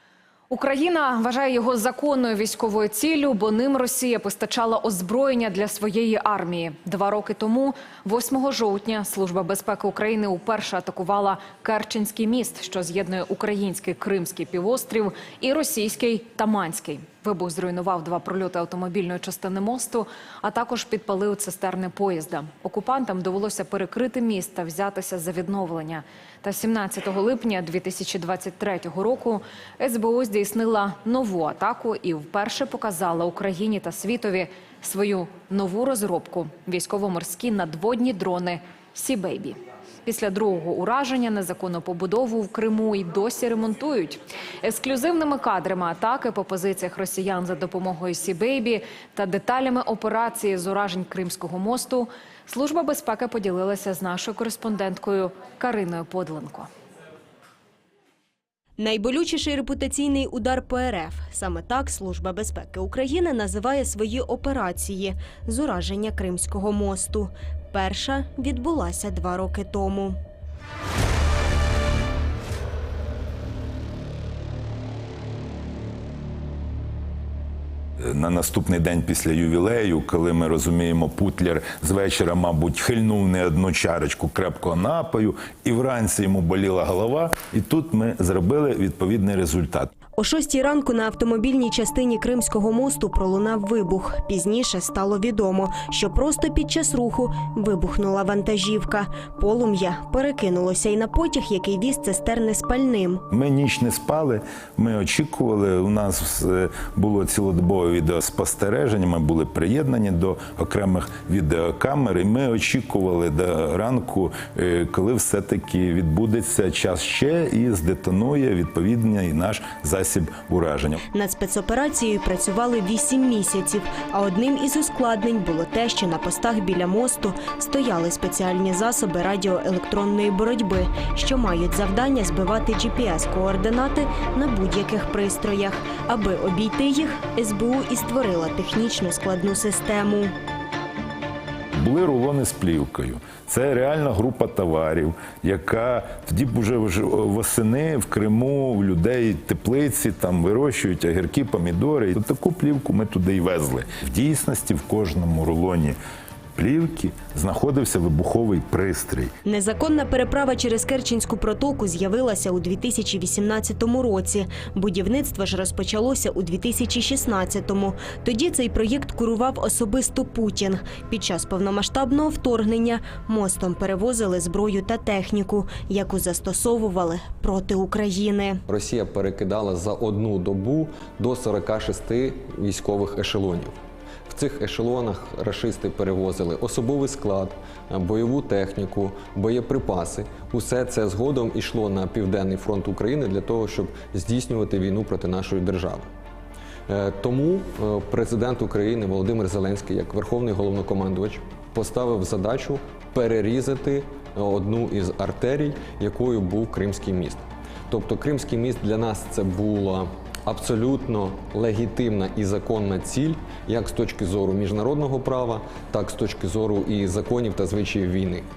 Україна вважає його законною військовою ціллю, бо ним Росія постачала озброєння для своєї армії. Два роки тому, 8 жовтня, Служба безпеки України уперше атакувала Керченський міст, що з'єднує український Кримський півострів і російський Таманський. Вибух зруйнував два прольоти автомобільної частини мосту, а також підпалив цистерни поїзда. Окупантам довелося перекрити міст та взятися за відновлення. Та 17 липня 2023 року СБУ здійснила нову атаку і вперше показала Україні та світові свою нову розробку військово-морські надводні дрони «Сі-Бейбі». Після другого ураження незаконну побудову в Криму і досі ремонтують. Ексклюзивними кадрами атаки по позиціях росіян за допомогою Сі-Бейбі та деталями операції з уражень Кримського мосту Служба безпеки поділилася з нашою кореспонденткою Кариною Подленко. Найболючіший репутаційний удар по РФ. Саме так Служба безпеки України називає свої операції з ураження Кримського мосту. Перша відбулася два роки тому. На наступний день після ювілею, коли ми розуміємо, Путляр з вечора, мабуть, хильнув не одну чарочку крепкого напою, і вранці йому боліла голова. І тут ми зробили відповідний результат. О шостій ранку на автомобільній частині Кримського мосту пролунав вибух. Пізніше стало відомо, що просто під час руху вибухнула вантажівка. Полум'я перекинулося й на потяг, який віз цистерни з пальним. Ми ніч не спали. Ми очікували. У нас е, було цілодобове відеоспостереження. Ми були приєднані до окремих відеокамер. І ми очікували до ранку, е, коли все-таки відбудеться час ще і здетонує відповідний наш засіб ураження. Над спецоперацією працювали вісім місяців. А одним із ускладнень було те, що на постах біля мосту стояли спеціальні засоби радіоелектронної боротьби, що мають завдання збивати GPS-координати на будь-яких пристроях. Аби обійти їх, СБУ і створила технічно складну систему. Були рулони з плівкою. Це реальна група товарів, яка тоді вже восени в Криму в людей теплиці там вирощують огірки, помідори. І таку плівку ми туди й везли. В дійсності в кожному рулоні плівки знаходився вибуховий пристрій. Незаконна переправа через Керченську протоку з'явилася у 2018 році. Будівництво ж розпочалося у 2016-му. Тоді цей проєкт курував особисто Путін. Під час повномасштабного вторгнення мостом перевозили зброю та техніку, яку застосовували проти України. Росія перекидала за одну добу до 46 військових ешелонів. Цих ешелонах рашисти перевозили особовий склад, бойову техніку, боєприпаси. Усе це згодом ішло на південний фронт України для того, щоб здійснювати війну проти нашої держави. Е, Тому е, президент України Володимир Зеленський, як верховний головнокомандувач, поставив задачу перерізати е, одну із артерій, якою був Кримський міст. Тобто Кримський міст для нас це була абсолютно легітимна і законна ціль, як з точки зору міжнародного права, так з точки зору і законів та звичаїв війни.